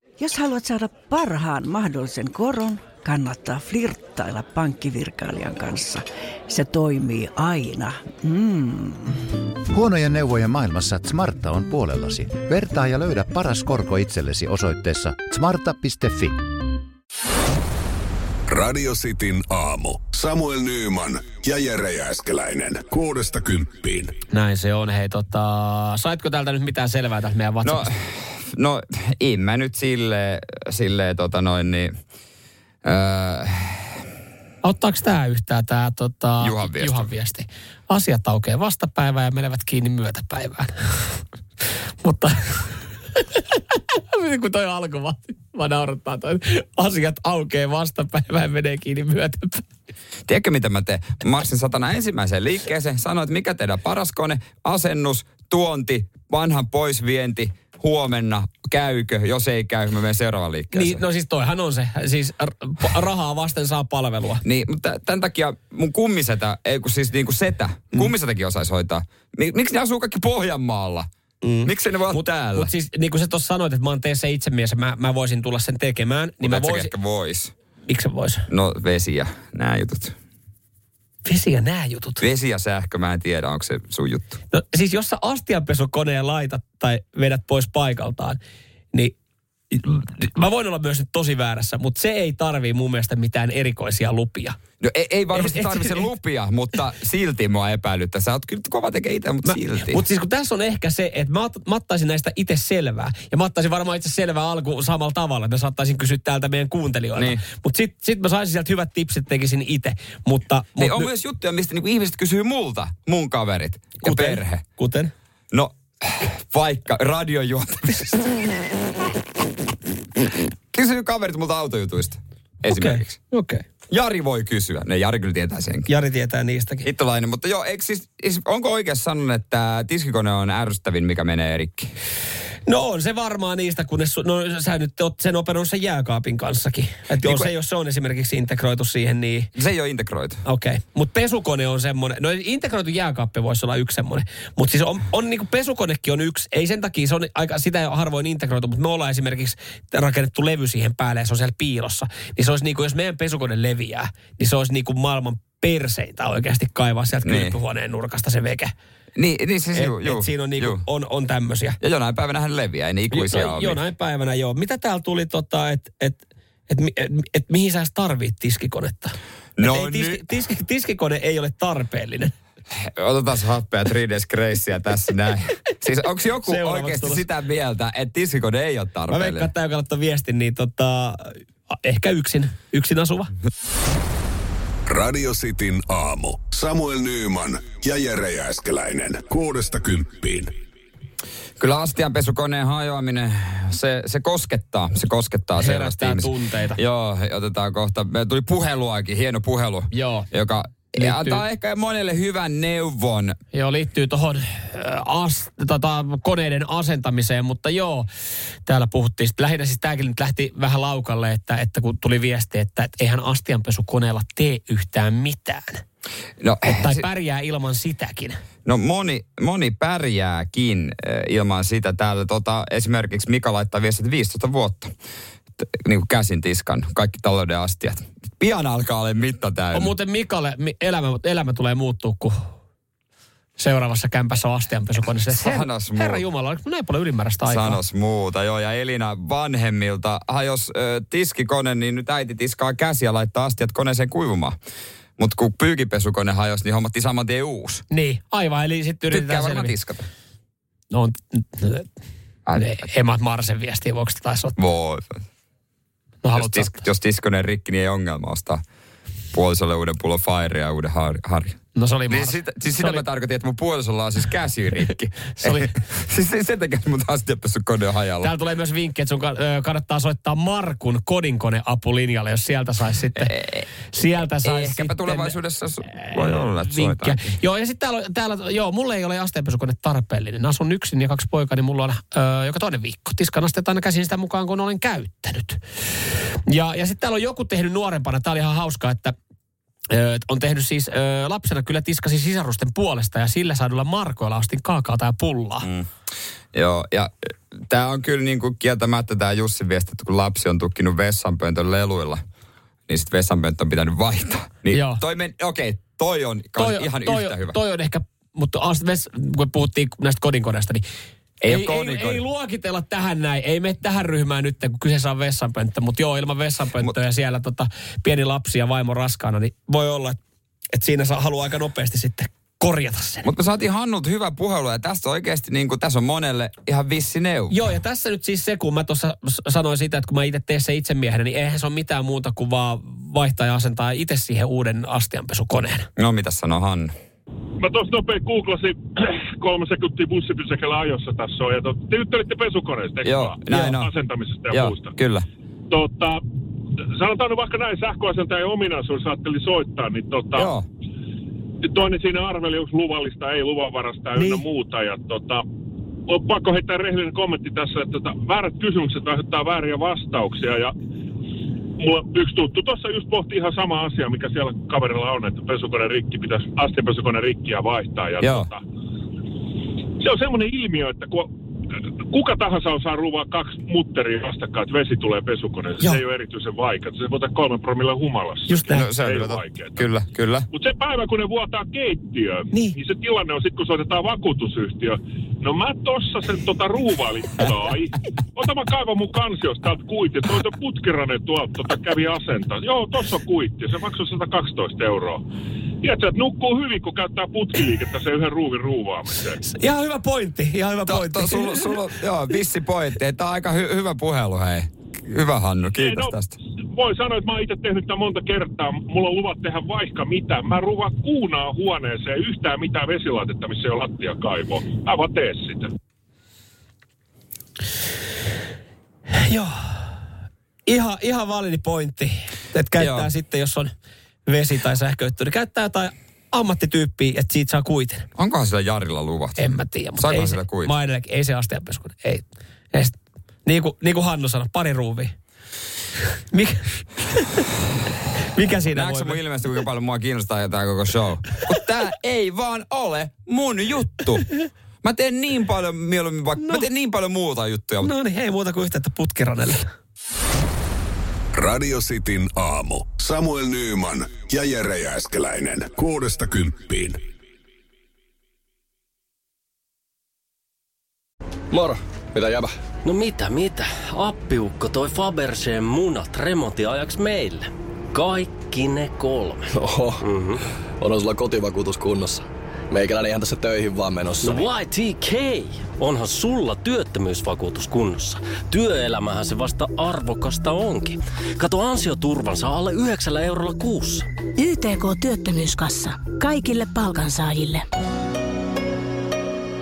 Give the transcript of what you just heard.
Jos haluat saada parhaan mahdollisen koron, kannattaa flirttailla pankkivirkailijan kanssa. Se toimii aina. Mm. Huonojen neuvojen maailmassa Smarta on puolellasi. Vertaa ja löydä paras korko itsellesi osoitteessa smarta.fi. Radio Cityn aamu. Samuel Nyyman ja Jere Jääskeläinen. Kuudesta kymppiin. Näin se on. Hei, tota, saitko täältä nyt mitään selvää tästä meidän No, WhatsAppista? no en mä nyt sille, sille tota noin niin, öö, Auttaako tämä yhtään tämä tota, Juhan viesti. Juhan viesti? Asiat aukeaa vastapäivään ja menevät kiinni myötäpäivään. Mutta Miten kun toi alku vaan, vaan naurattaa toi. Asiat aukeaa vastapäivään ja menee kiinni myötäpäivään. tiedätkö mitä mä teen? Marssin satana ensimmäiseen liikkeeseen, sanoin, että mikä teidän paras kone, asennus, tuonti, vanhan poisvienti, huomenna, käykö, jos ei käy, mä menen seuraavaan liikkeeseen. Niin, no siis toihan on se. Siis r- pa- rahaa vasten saa palvelua. Niin, mutta tämän takia mun kummisetä, ei kun siis niin kuin setä, Mm. kummisetäkin osaisi hoitaa. Ni, miksi ne asuu kaikki Pohjanmaalla? Mm. Miksi ne voi olla täällä? Mutta siis niin kuin sä tuossa sanoit, että mä oon tee se itse mies ja mä, mä voisin tulla sen tekemään. Niin Mutta mä et sä voisin... ketkä vois. Miksi sä vois? No vesiä, nämä jutut. Vesi ja nää jutut. Vesi ja sähkö, mä en tiedä, onko se sun juttu. No siis jos sä astianpesukoneen laitat tai vedät pois paikaltaan, niin mä voin olla myös nyt tosi väärässä, mutta se ei tarvii mun mielestä mitään erikoisia lupia. No ei, ei varmasti Et- et- tarvitse et- lupia, mutta silti mua epäilyttää. Sä oot kyllä kova tekee itse, mutta silti. Mutta siis kun tässä on ehkä se, että mä, ot- mä ottaisin näistä itse selvää. Ja mä ottaisin varmaan itse selvää alkuun samalla tavalla, että mä saattaisin kysyä täältä meidän kuuntelijoilta. Niin. Niin. Mutta sitten sit mä saisin sieltä hyvät tipsit, tekisin itse. Mutta, mut niin on myös juttuja, mistä niinku ihmiset kysyy multa, mun kaverit ja perhe. Kuten? No, vaikka radiojuontamista. Kysyy kaverit multa autojutuista esimerkiksi. Okay. Okei. Okay. Jari voi kysyä. Ne Jari kyllä tietää senkin. Jari tietää niistäkin. Hittolainen, mutta joo, eikö siis, siis, onko oikeassa sanonut, että tiskikone on ärsyttävin, mikä menee rikki? No on se varmaan niistä, kunnes su- no, sä nyt oot sen operoinut sen jääkaapin kanssakin. Että Niin niin kun- se, jos se on esimerkiksi integroitu siihen, niin Se ei ole integroitu. okei. Okay. Mutta pesukone on semmoinen, no integroitu jääkaappi voisi olla yksi semmoinen. Mutta siis on, on niinku pesukonekin on yksi, ei sen takia, se on aika, sitä ei ole harvoin integroitu, mutta me ollaan esimerkiksi rakennettu levy siihen päälle ja se on siellä piilossa. Niin se olisi niinku, jos meidän pesukone leviää, niin se olisi niinku maailman perseintä oikeasti kaivaa sieltä Niin. niin. kylpyhuoneen nurkasta se veke. Niin, niin siis Et, juu, juu, et siinä on, niinku, juu. on, on tämmöisiä. Ja jonain päivänä hän leviää, ei ne ikuisia Jo- no, ole. Jonain päivänä joo. Mitä täällä tuli, tota, että et, et, mi- et, et, mihin sä edes tarvit tiskikonetta? Et No ei, tiski, nyt- tiski, tiskikone ei ole tarpeellinen. Otetaan happea 3 Graceä tässä näin. Siis onko joku Seuraavaksi oikeasti tulossa. sitä mieltä, että tiskikone ei ole Mä tarpeellinen? veikkaan, että tää, joka laittoi viestin, niin tota, a- ehkä yksin, yksin asuva. Radio Cityn aamu. Samuel Nyyman ja Jere Jääskeläinen. Kuudesta kymppiin. Kyllä astianpesukoneen hajoaminen, se, se koskettaa, se koskettaa Herättää selvästi ihmisiä. tunteita. Joo, otetaan kohta. Meillä tuli puheluakin, hieno puhelu. Joo. Joka Liittyy- antaa ehkä monelle hyvän neuvon. Joo, liittyy tuohon as, tota, koneiden asentamiseen, mutta joo, täällä puhuttiin. Sitten lähinnä siis tämäkin nyt lähti vähän laukalle, että, että kun tuli viesti, että, että eihän astianpesukoneella tee yhtään mitään. No, Tai se- pärjää ilman sitäkin. No moni, moni pärjääkin eh, ilman sitä täällä. Tota, esimerkiksi Mika laittaa viestit 15 vuotta. T- niin kuin käsin tiskan kaikki talouden astiat. Pian alkaa olla mitta täynnä. On muuten Mikalle, mi- elämä, elämä tulee muuttuu, kun seuraavassa kämpässä on astianpesukone. Sille, "Her- Sanas muuta. Herra Jumala, onko näin paljon ylimääräistä aikaa? Sanos muuta, joo. Ja Elina vanhemmilta, ah, jos ö, tiskikone, niin nyt äiti tiskaa käsiä ja laittaa astiat koneeseen kuivumaan. Mutta kun pyykipesukone hajosi, niin hommattiin saman tien uusi. Niin, aivan. Eli sitten Tykkää yritetään varmaan selviä. tiskata. No, on- Ai, ne- Emma Marsen viestiä, voiko sitä taas ottaa? Voi. No, Jos, haluat tisk, jos tiskone on rikki, niin ei ongelma ostaa puolisolle uuden pullon fairia ja uuden har, harja. No se oli Niin Mars. sitä, siis Se sitä oli- mä tarkoitin, että mun puolisolla on siis käsi rikki. Se oli- siis se- sen takia mun astiapessukone on hajalla. Täällä tulee myös vinkki, että sun ka- ö, kannattaa soittaa Markun kodinkoneapulinjalle, jos sieltä saisi sitten... Sieltä saisi Ehkäpä sitten- tulevaisuudessa su- voi olla, että vinkkejä. soitaan. Joo, ja sitten täällä, on- täällä, joo, mulle ei ole asteenpesukone tarpeellinen. Asun yksin ja kaksi poikaa, niin mulla on öö, joka toinen viikko. Tiskan asteet aina käsin sitä mukaan, kun olen käyttänyt. Ja, ja sitten täällä on joku tehnyt nuorempana, tää oli ihan hauskaa, että Öö, on tehnyt siis, öö, lapsena kyllä tiskasi sisarusten puolesta ja sillä saadulla markoilla ostin kaakaota ja pullaa. Mm. Joo, ja tämä on kyllä niin kuin kieltämättä tämä Jussin viesti, että kun lapsi on tukkinut vessanpöntön leluilla, niin sitten vessanpöntö on pitänyt vaihtaa. Niin Joo. toi men, okei, okay, toi on kans ihan toi, yhtä hyvä. Toi on ehkä, mutta as- ves- kun puhuttiin näistä kodinkoneista, niin Ei ei, oo ei, ei, kodinkone. ei luokitella tähän näin. Ei mene tähän ryhmään nyt, kun kyseessä on vessanpönttö. Mutta joo, ilman vessanpönttöä ja siellä tota, pieni lapsi ja vaimo raskaana, niin voi olla, että et siinä saa, haluaa aika nopeasti sitten korjata sen. Mutta me saatiin Hannulta hyvä puhelu ja tästä oikeasti niin kuin, tässä on monelle ihan vissi neuvo. Joo, ja tässä nyt siis se, kun mä tuossa s- sanoin sitä, että kun mä itse teen se itse miehenä, niin eihän se ole mitään muuta kuin vaan vaihtaa ja asentaa itse siihen uuden astianpesukoneen. No mitä sanoo Hannu? Mä tuossa nopein googlasin kolme sekuntia bussipysäkellä ajossa tässä on. Ja to, te nyt olitte pesukoneesta, eikö Joo, vaan? näin on. Asentamisesta ja Joo, muusta. kyllä. Tota, sanotaan nyt vaikka näin, sähköasentajan ominaisuus saatteli soittaa, niin tota, Joo. toinen siinä arveli, onko luvallista, ei luvanvarasta ja Niin. niin. ynnä muuta. Ja tota, on pakko heittää rehellinen kommentti tässä, että tota, väärät kysymykset aiheuttaa vääriä vastauksia. Ja mulla yksi tuttu tuossa just pohti ihan sama asia, mikä siellä kaverilla on, että pesukone rikki pitäisi, astepesukone rikkiä vaihtaa. Ja Joo. Tota, se on semmoinen ilmiö, että kun kuka tahansa osaa ruuvaa kaksi mutteria vastakkain, että vesi tulee pesukoneeseen. Joo. Se ei ole erityisen vaikea. Se voi olla kolmen promille humalassa. Just näin. No, se on Ei kyllä, ole totta. vaikeeta. kyllä, kyllä. Mutta se päivä, kun ne vuotaa keittiöön, Niin. niin, niin se tilanne on sitten, kun soitetaan vakuutusyhtiö. No mä tossa sen tota ruuvailin, tai ota mä kaivan mun kansiosta täältä kuitti. Toi se putkiranen tuolta tota, kävi asentaa. Joo, tossa on kuitti. Se maksoi 112 euroa. Tiedätkö, että nukkuu hyvin, kun käyttää putkiliikettä sen yhden ruuvin ruuvaamiseen. Ihan hyvä pointti, ihan hyvä To, to, sul, sul, on- joo, vissi pointti. Tämä on aika hy, hyvä puhelu, hei. Hyvä Hannu, kiitos Ei, tästä. Voin No, sanoa, että mä oon itse tehnyt tämän monta kertaa. Mulla on luvat tehdä vaikka mitä. Mä ruvaan kuunaa huoneeseen yhtään mitään vesilaitetta, missä ei ole lattiakaivoa. Mä vaan tee sitä. Joo. Ihan, ihan validi pointti. Että käyttää Joo. sitten, jos on vesi tai sähköyhtiö, niin käyttää jotain ammattityyppiä, että siitä saa kuitin. Onkohan sillä Jarilla luvat? En mä tiedä. Mutta Saiko ei, hän se, sillä kuitin? mä edelläkin, ei se astianpesukone. Ei. ei sit, niin, kuin, niin kuin Hannu sanoi, pari ruuvia. Mikä, mikä siinä Näetkö voi sä mun ilmeisesti, kuinka paljon mua kiinnostaa tämä koko show? Kun tää ei vaan ole mun juttu. Mä teen niin paljon mieluummin, vaikka, no. mä teen niin paljon muuta juttuja, mutta No niin, ei muuta kuin yhteyttä putkiranelle. Radio Cityn aamu. Samuel Nyyman ja Jere Jääskeläinen. Kuudesta kymppiin. Moro, mitä jäbä? No mitä, mitä? Appiukko toi Faberseen munat remontiajaksi meille. Kaikki ne kolme. No. Oho, mm-hmm. on sulla kotivakuutus kunnossa. Meikäläinen ihan tässä töihin vaan menossa. No YTK! Onhan sulla työttömyysvakuutus kunnossa. Työelämähän se vasta arvokasta onkin. Kato ansioturvansa alle 9 eurolla kuussa. YTK Työttömyyskassa. Kaikille palkansaajille.